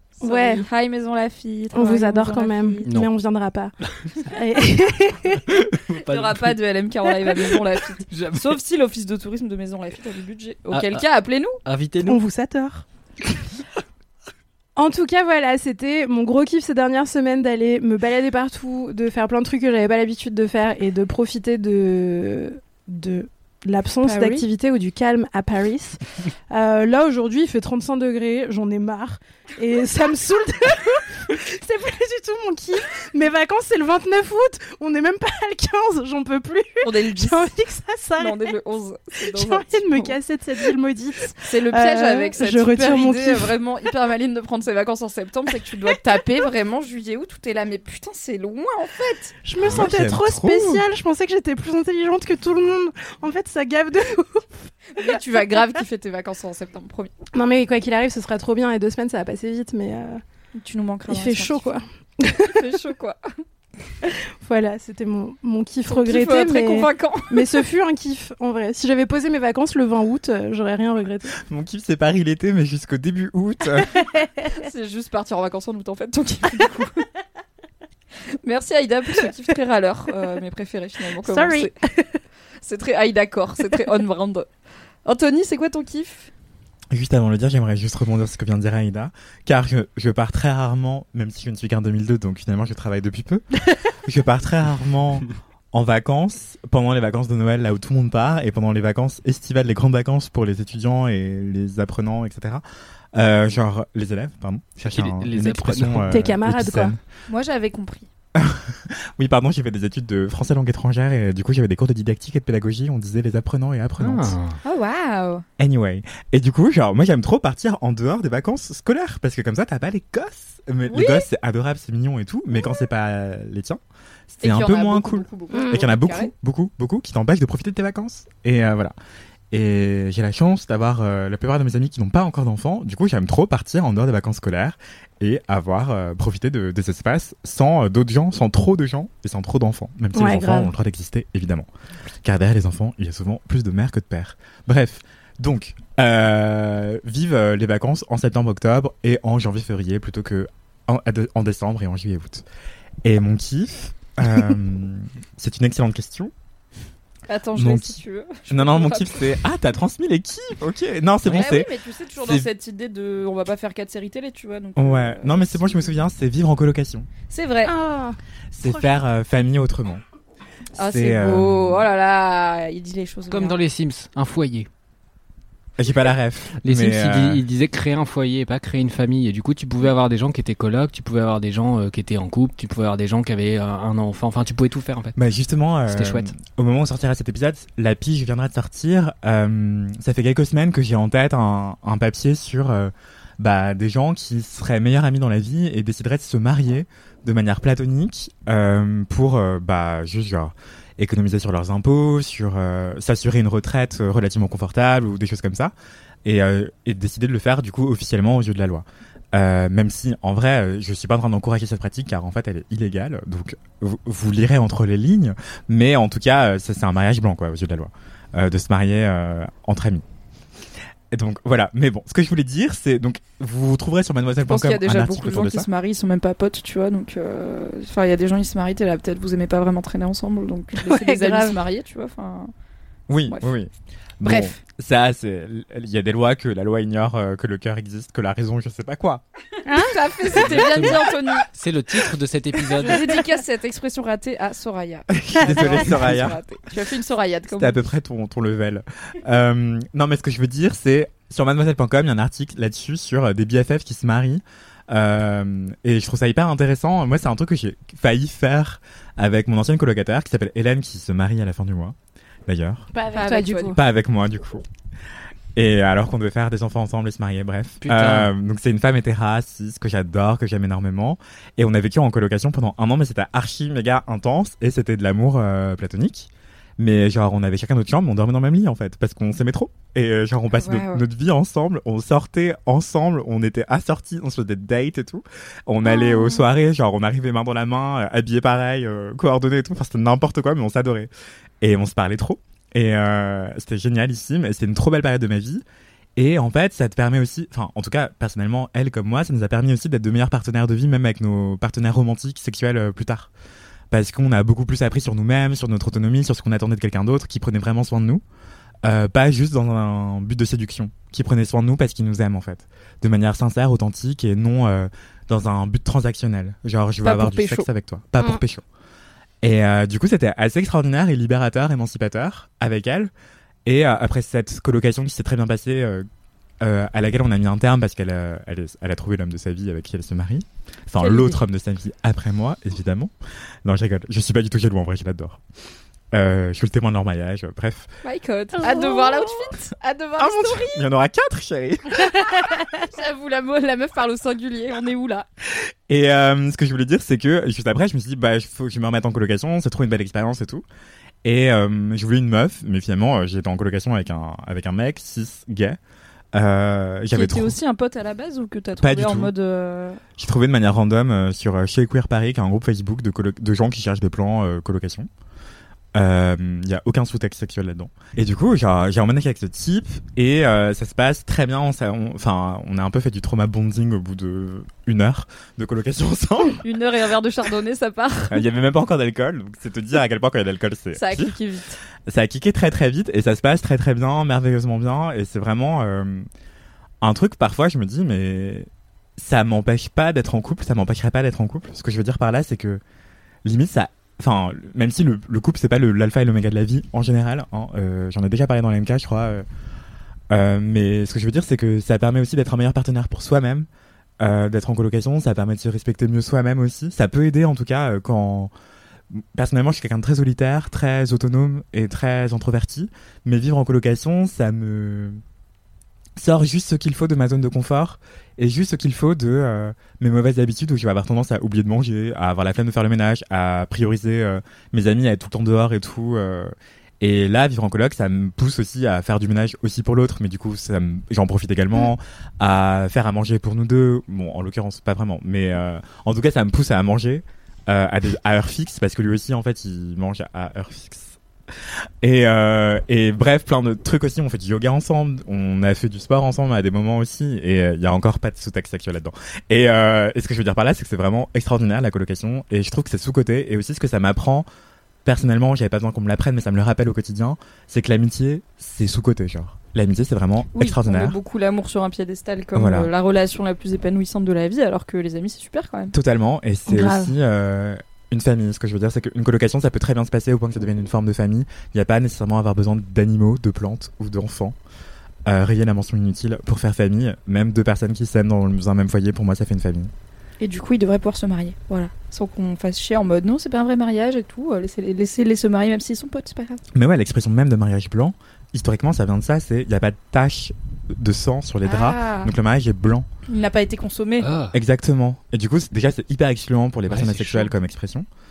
Ouais. Hi Maison Lafitte. on vous adore quand même, mais on viendra pas. Il n'y aura pas de LMK en live à Maison Lafitte. Sauf si l'office de tourisme de Maison Lafitte a du budget. Auquel Ah, cas, appelez-nous. Invitez-nous. on vous s'adore. En tout cas, voilà, c'était mon gros kiff ces dernières semaines d'aller me balader partout, de faire plein de trucs que j'avais pas l'habitude de faire et de profiter de de l'absence d'activité ou du calme à Paris. Euh, là aujourd'hui il fait 35 degrés, j'en ai marre et ça me saoule de ouf. C'est plus du tout mon kiff. Mes vacances c'est le 29 août, on n'est même pas le 15, j'en peux plus. On est le 10. J'ai envie que ça Non, on s'arrête. est le 11. C'est dans J'ai envie petit de me casser de cette ville maudite. C'est le piège Euh, avec cette je super retire mon idée kiff. vraiment hyper maline de prendre ses vacances en septembre, c'est que tu dois taper vraiment juillet août, tout est là, mais putain c'est loin en fait. Je me sentais j'aime trop trop. spéciale, je pensais que j'étais plus intelligente que tout le monde. En fait ça gave de Mais tu vas grave kiffer tes vacances en septembre, promis. Non mais quoi qu'il arrive, ce sera trop bien et deux semaines ça va passer vite, mais euh, Tu nous manqueras. il fait chaud quoi. Il fait chaud quoi. Voilà, c'était mon, mon kiff Ton regretté, kiff, euh, très mais, convaincant. mais ce fut un kiff en vrai. Si j'avais posé mes vacances le 20 août, euh, j'aurais rien regretté. Mon kiff, c'est Paris l'été, mais jusqu'au début août. C'est juste partir en vacances en août en fait, ton kiff du coup. Merci Aïda pour ce kiff très râleur, euh, mes préférés finalement. Sorry. C'est. Très Aïda core, c'est très on brand. Anthony, c'est quoi ton kiff? Juste avant de le dire, j'aimerais juste rebondir sur ce que vient de dire Aïda, car je, je pars très rarement, même si je ne suis qu'en 2002, donc finalement je travaille depuis peu, je pars très rarement en vacances, pendant les vacances de Noël, là où tout le monde part, et pendant les vacances estivales, les grandes vacances pour les étudiants et les apprenants, etc. Euh, genre, les élèves, pardon. Je cherchais Les- un- les une expression, apprenants. euh, Tes camarades, quoi. Moi j'avais compris. Oui, pardon, j'ai fait des études de français langue étrangère, et du coup j'avais des cours de didactique et de pédagogie, on disait les apprenants et apprenantes. Ah. Oh waouh Anyway. Et du coup, genre, moi, j'aime trop partir en dehors des vacances scolaires parce que comme ça, t'as pas les gosses. Mais Oui. Les gosses, c'est adorable, c'est mignon et tout. Mais quand c'est pas les tiens, c'est un peu moins beaucoup, cool. beaucoup, beaucoup. Et qu'il y en a beaucoup, beaucoup, beaucoup qui t'empêchent de profiter de tes vacances. Et euh, voilà. Et j'ai la chance d'avoir euh, la plupart de mes amis qui n'ont pas encore d'enfants. Du coup, j'aime trop partir en dehors des vacances scolaires et avoir euh, profité de, des espaces sans euh, d'autres gens, sans trop de gens et sans trop d'enfants. Même si Ouais, les enfants grave. ont le droit d'exister, évidemment. Car derrière les enfants, il y a souvent plus de mères que de pères. Bref. Donc, vive les vacances en septembre-octobre et en janvier-février plutôt que en, en décembre et en juillet-août. Et mon kiff, c'est une excellente question. Attends, je Mon vais si tu veux. Non, non, mon kiff c'est Ah, t'as transmis les kiffs Ok, non, c'est bon, Ouais, c'est. oui, mais tu sais, toujours dans cette idée de. On va pas faire quatre séries télé, tu vois. Donc, Ouais, euh, non, mais c'est bon, je me souviens, c'est vivre en colocation. C'est vrai. Ah, C'est faire euh, famille autrement. Ah, c'est euh, beau. Oh là là, il dit les choses. Comme bien. dans les Sims, un foyer. J'ai pas la ref. Les Sims, ils, euh, ils disaient créer un foyer, et pas créer une famille. Et du coup, tu pouvais avoir des gens qui étaient colocs, tu pouvais avoir des gens euh, qui étaient en couple, tu pouvais avoir des gens qui avaient euh, un enfant. Enfin, tu pouvais tout faire en fait. Bah justement, euh, C'était chouette. Au moment où sortira cet épisode, la pige viendra de sortir. Euh, ça fait quelques semaines que j'ai en tête un, un papier sur bah, des gens qui seraient meilleurs amis dans la vie et décideraient de se marier de manière platonique euh, pour bah juste genre économiser sur leurs impôts, sur euh, s'assurer une retraite euh, relativement confortable ou des choses comme ça, et, euh, et décider de le faire du coup officiellement aux yeux de la loi. Euh, même si en vrai je suis pas en train d'encourager cette pratique car en fait elle est illégale donc vous, vous lirez entre les lignes mais en tout cas c'est un mariage blanc quoi aux yeux de la loi de se marier entre amis et donc voilà mais bon ce que je voulais dire c'est donc vous trouverez sur Je mademoiselle.com pense qu'il y a déjà beaucoup de gens de qui ça se marient, ils sont même pas potes, tu vois. Donc, euh, enfin, il y a des gens, ils se marient, t'es là, peut-être vous aimez pas vraiment traîner ensemble, donc laissez Ouais, des amis grave. se marier, tu vois. Enfin, oui Bref. oui Bon, Bref. ça c'est il y a des lois que la loi ignore euh, que le cœur existe que la raison je sais pas quoi tout à fait, c'était bien dit, Anthony. C'est le titre de cet épisode. Je dédicace cette expression ratée à Soraya. désolé Alors, Soraya. Tu as fait une Sorayade comme C'était à peu près ton, ton level. Euh, non, mais ce que je veux dire, c'est sur mademoiselle.com, il y a un article là-dessus sur euh, des BFF qui se marient. Euh, et je trouve ça hyper intéressant. Moi, c'est un truc que j'ai failli faire avec mon ancienne colocataire qui s'appelle Hélène qui se marie à la fin du mois, d'ailleurs. pas avec Pas toi avec du toi, coup. Pas avec moi, du coup. Et alors qu'on devait faire des enfants ensemble et se marier, bref. Putain. Euh, donc c'est une femme hétéra, cis, que j'adore, que j'aime énormément. Et on a vécu en colocation pendant un an, mais c'était archi méga intense et c'était de l'amour euh, platonique. Mais genre on avait chacun notre chambre, mais on dormait dans le même lit en fait, parce qu'on s'aimait trop. Et euh, genre on passait Ouais, notre, ouais. notre vie ensemble, on sortait ensemble, on était assortis, on se faisait des dates et tout. On allait aux soirées, genre on arrivait main dans la main, euh, habillés pareil, euh, coordonnés et tout. Enfin c'était n'importe quoi, mais on s'adorait. Et on se parlait trop. Et euh, c'était génialissime. C'était une trop belle période de ma vie. Et en fait, ça te permet aussi, enfin, en tout cas, personnellement, elle comme moi, ça nous a permis aussi d'être de meilleurs partenaires de vie, même avec nos partenaires romantiques, sexuels euh, plus tard. Parce qu'on a beaucoup plus appris sur nous-mêmes, sur notre autonomie, sur ce qu'on attendait de quelqu'un d'autre, qui prenait vraiment soin de nous. Euh, pas juste dans un but de séduction, qui prenait soin de nous parce qu'il nous aime en fait, de manière sincère, authentique et non euh, dans un but transactionnel. Genre, je veux Pas avoir du pécho. sexe avec toi, pas pour pécho. Et euh, du coup, c'était assez extraordinaire et libérateur, émancipateur avec elle. Et euh, après cette colocation qui s'est très bien passée, euh, à laquelle on a mis un terme parce qu'elle a, elle, a trouvé l'homme de sa vie avec qui elle se marie. Enfin, l'autre homme de sa vie après moi, évidemment. Non, je rigole. Je suis pas du tout jaloux en vrai, je l'adore. Euh, je suis le témoin de leur mariage. Bref. My God. Hâte de voir l'outfit. Hâte de voir Ah, la mon story. Il y en aura quatre, chérie. J'avoue, la, la meuf parle au singulier. On est où là? Et euh, ce que je voulais dire, c'est que juste après, je me suis dit, bah, il faut que je me remette en colocation. C'est trop une belle expérience et tout. Et euh, je voulais une meuf, mais finalement, euh, j'étais en colocation avec un avec un mec cis gay. Euh, J'avais trop. aussi un pote à la base ou que t'as Pas trouvé du en tout. mode. euh, J'ai trouvé de manière random euh, sur euh, chez Queer Paris, qui est un groupe Facebook de, colo- de gens qui cherchent des plans euh, colocation. Il y a aucun sous-texte sexuel là-dedans. Et du coup, j'ai emmené avec ce type et euh, ça se passe très bien. On- Enfin, on a un peu fait du trauma bonding au bout de une heure de colocation ensemble. Une heure et un verre de chardonnay, ça part. Il y avait même pas encore d'alcool, donc c'est te dire à quel point quand il y a de l'alcool, c'est Ça a cliqué vite. ça a kické très très vite et ça se passe très très bien, merveilleusement bien et c'est vraiment euh, un truc parfois je me dis mais ça m'empêche pas d'être en couple, ça m'empêcherait pas d'être en couple. Ce que je veux dire par là c'est que limite ça enfin même si le, le couple c'est pas l'alpha et l'oméga de la vie en général, hein, euh, j'en ai déjà parlé dans les MK je crois euh, euh, mais ce que je veux dire c'est que ça permet aussi d'être un meilleur partenaire pour soi-même. d'être en colocation, ça permet de se respecter mieux soi-même aussi. Ça peut aider en tout cas quand personnellement, je suis quelqu'un de très solitaire, très autonome et très introverti. Mais vivre en colocation, ça me sort juste ce qu'il faut de ma zone de confort et juste ce qu'il faut de euh, mes mauvaises habitudes où je vais avoir tendance à oublier de manger, à avoir la flemme de faire le ménage, à prioriser euh, mes amis, à être tout le temps dehors et tout. euh. Et là, vivre en coloc, ça me pousse aussi à faire du ménage aussi pour l'autre, mais du coup, ça me- j'en profite également à faire à manger pour nous deux. Bon, en l'occurrence, pas vraiment, mais euh, en tout cas, ça me pousse à manger euh, à, des, à heure fixe parce que lui aussi, en fait, il mange à heure fixe. Et, euh, et bref, plein de trucs aussi. On fait du yoga ensemble, on a fait du sport ensemble à des moments aussi, et euh, il y a encore pas de sous-texte sexuel là-dedans. Et, euh, et ce que je veux dire par là, c'est que c'est vraiment extraordinaire la colocation, et je trouve que c'est sous-côté, et aussi ce que ça m'apprend. Personnellement, j'avais pas besoin qu'on me l'apprenne, mais ça me le rappelle au quotidien, c'est que l'amitié, c'est sous-côté, genre. L'amitié, c'est vraiment Oui, on met extraordinaire. beaucoup l'amour sur un piédestal comme Voilà. euh, la relation la plus épanouissante de la vie, alors que les amis, c'est super quand même. Totalement, et c'est aussi euh, une famille. Ce que je veux dire, c'est qu'une colocation, ça peut très bien se passer au point que ça devienne une forme de famille. Il n'y a pas nécessairement à avoir besoin d'animaux, de plantes ou d'enfants. Euh, rayer la mention inutile pour faire famille. Même deux personnes qui s'aiment dans un même foyer, pour moi, ça fait une famille. Et du coup, ils devraient pouvoir se marier. Voilà. Sans qu'on fasse chier en mode non, c'est pas un vrai mariage et tout. euh, Laissez-les se marier même s'ils sont potes, c'est pas grave. Mais ouais, l'expression même de mariage blanc, historiquement, ça vient de ça. C'est il n'y a pas de tache de sang sur les draps, Ah, donc le mariage est blanc. il n'a pas été consommé. Ah. Exactement. Et du coup, déjà, c'est hyper excluant pour les Ouais, personnes asexuelles chaud. comme expression.